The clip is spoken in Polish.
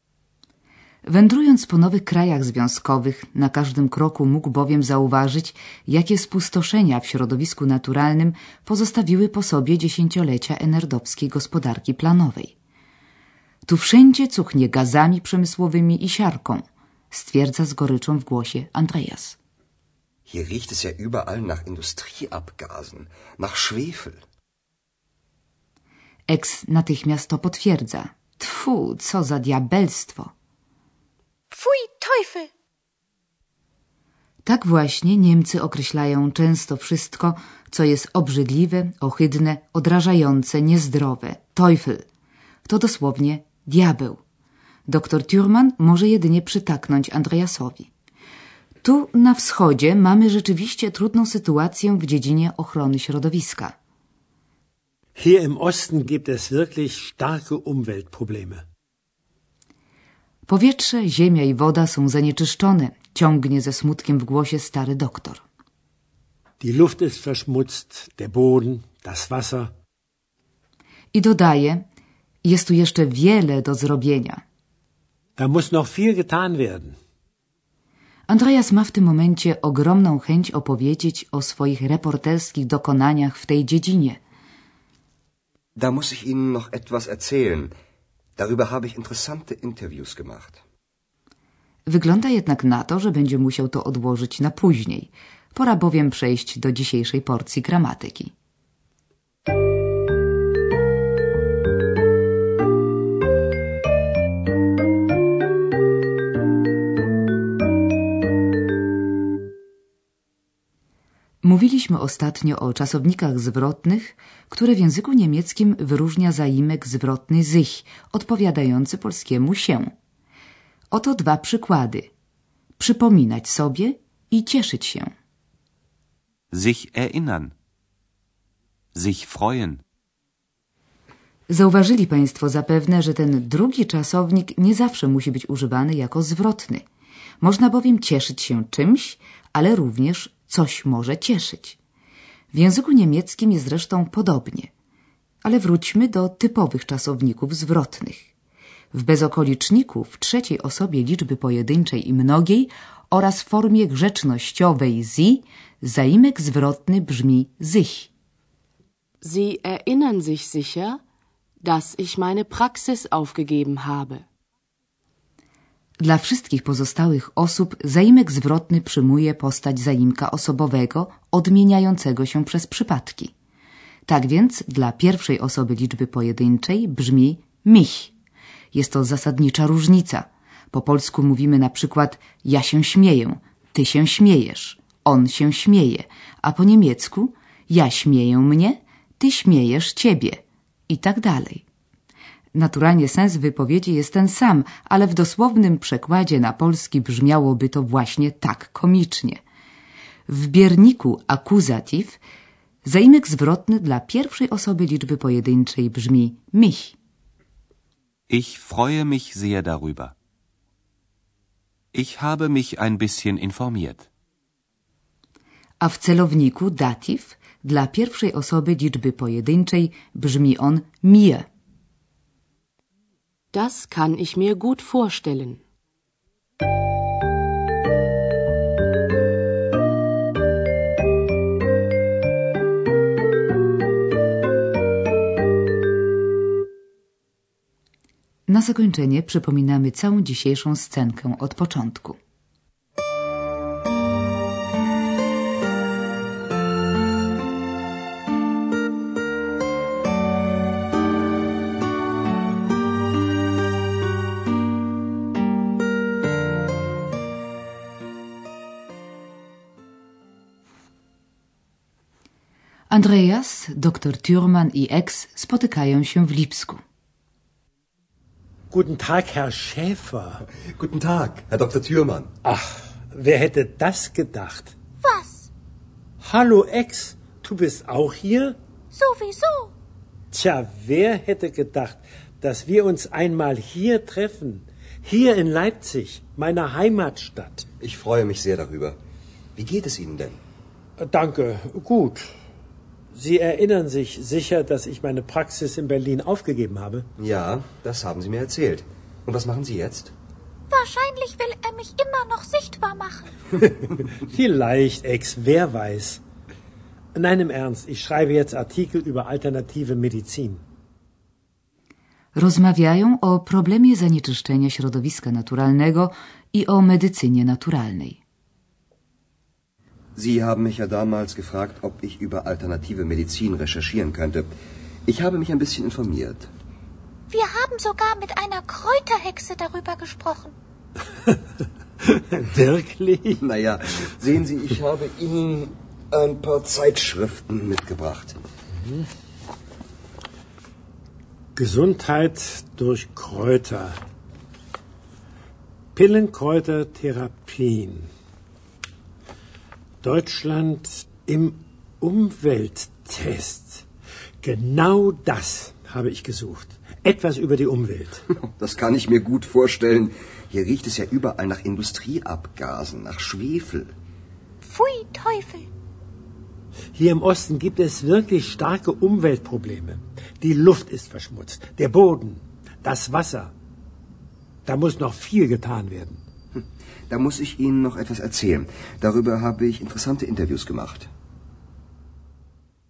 Wędrując po nowych krajach związkowych, na każdym kroku mógł bowiem zauważyć, jakie spustoszenia w środowisku naturalnym pozostawiły po sobie dziesięciolecia enerdowskiej gospodarki planowej. Tu wszędzie cuchnie gazami przemysłowymi i siarką, stwierdza z goryczą w głosie Andreas. Hier riecht es ja überall nach Industrieabgasen, nach Schwefel. Ex natychmiast to potwierdza. Tfu, co za diabelstwo! Pfui, Teufel! Tak właśnie Niemcy określają często wszystko, co jest obrzydliwe, ohydne, odrażające, niezdrowe. Teufel. To dosłownie diabeł. Doktor Thürmann może jedynie przytaknąć Andreasowi. Tu na wschodzie mamy rzeczywiście trudną sytuację w dziedzinie ochrony środowiska. Hier im Osten gibt es wirklich starke Umweltprobleme. Powietrze, ziemia i woda są zanieczyszczone, ciągnie ze smutkiem w głosie stary doktor. Die Luft ist verschmutzt, der Boden, das Wasser. I dodaje, jest tu jeszcze wiele do zrobienia. Da muss noch viel getan werden. Andreas ma w tym momencie ogromną chęć opowiedzieć o swoich reporterskich dokonaniach w tej dziedzinie. Da muss ich Ihnen noch etwas erzählen. Darüber habe ich interessante Interviews gemacht. Wygląda jednak na to, że będzie musiał to odłożyć na później. Pora bowiem przejść do dzisiejszej porcji gramatyki. Mówiliśmy ostatnio o czasownikach zwrotnych, które w języku niemieckim wyróżnia zaimek zwrotny sich, odpowiadający polskiemu się. Oto dwa przykłady. Przypominać sobie i cieszyć się. Sich erinnern. Sich freuen. Zauważyli Państwo zapewne, że ten drugi czasownik nie zawsze musi być używany jako zwrotny. Można bowiem cieszyć się czymś, ale również coś może cieszyć. W języku niemieckim jest zresztą podobnie. Ale wróćmy do typowych czasowników zwrotnych. W bezokoliczniku w trzeciej osobie liczby pojedynczej i mnogiej oraz formie grzecznościowej sie zaimek zwrotny brzmi sich. Sie erinnern sich sicher, dass ich meine Praxis aufgegeben habe. Dla wszystkich pozostałych osób zaimek zwrotny przyjmuje postać zaimka osobowego odmieniającego się przez przypadki. Tak więc dla pierwszej osoby liczby pojedynczej brzmi mich. Jest to zasadnicza różnica. Po polsku mówimy na przykład ja się śmieję, ty się śmiejesz, on się śmieje, a po niemiecku ja śmieję mnie, ty śmiejesz ciebie i tak dalej. Naturalnie sens wypowiedzi jest ten sam, ale w dosłownym przekładzie na polski brzmiałoby to właśnie tak komicznie. W bierniku akuzatyw zaimek zwrotny dla pierwszej osoby liczby pojedynczej brzmi mich. Ich freue mich sehr darüber. Ich habe mich ein bisschen informiert. A w celowniku datyw dla pierwszej osoby liczby pojedynczej brzmi on mir. Das kann ich mir gut vorstellen. Na zakończenie przypominamy całą dzisiejszą scenkę od początku. Andreas, dr Thürmann i ex spotykają się w Lipsku. Guten Tag, Herr Schäfer. Guten Tag, Herr Dr. Thürmann. Ach, wer hätte das gedacht? Was? Hallo Ex, du bist auch hier? Sowieso. Tja, wer hätte gedacht, dass wir uns einmal hier treffen? Hier in Leipzig, meiner Heimatstadt. Ich freue mich sehr darüber. Wie geht es Ihnen denn? Danke, gut. Sie erinnern sich sicher, dass ich meine Praxis in Berlin aufgegeben habe? Ja, das haben Sie mir erzählt. Und was machen Sie jetzt? Wahrscheinlich will er mich immer noch sichtbar machen. Vielleicht, Ex, wer weiß. Nein, im Ernst, ich schreibe jetzt Artikel über alternative Medizin. Rozmawiają o problemie zanieczyszczenia środowiska naturalnego i o medycynie naturalnej. Sie haben mich ja damals gefragt, ob ich über alternative Medizin recherchieren könnte. Ich habe mich ein bisschen informiert. Wir haben sogar mit einer Kräuterhexe darüber gesprochen. Wirklich? Naja, sehen Sie, ich habe Ihnen ein paar Zeitschriften mitgebracht. Gesundheit durch Kräuter. Pillenkräutertherapien. Deutschland im Umwelttest. Genau das habe ich gesucht. Etwas über die Umwelt. Das kann ich mir gut vorstellen. Hier riecht es ja überall nach Industrieabgasen, nach Schwefel. Pfui, Teufel. Hier im Osten gibt es wirklich starke Umweltprobleme. Die Luft ist verschmutzt, der Boden, das Wasser. Da muss noch viel getan werden. Da muss ich Ihnen noch etwas erzählen. Darüber habe ich interessante Interviews gemacht.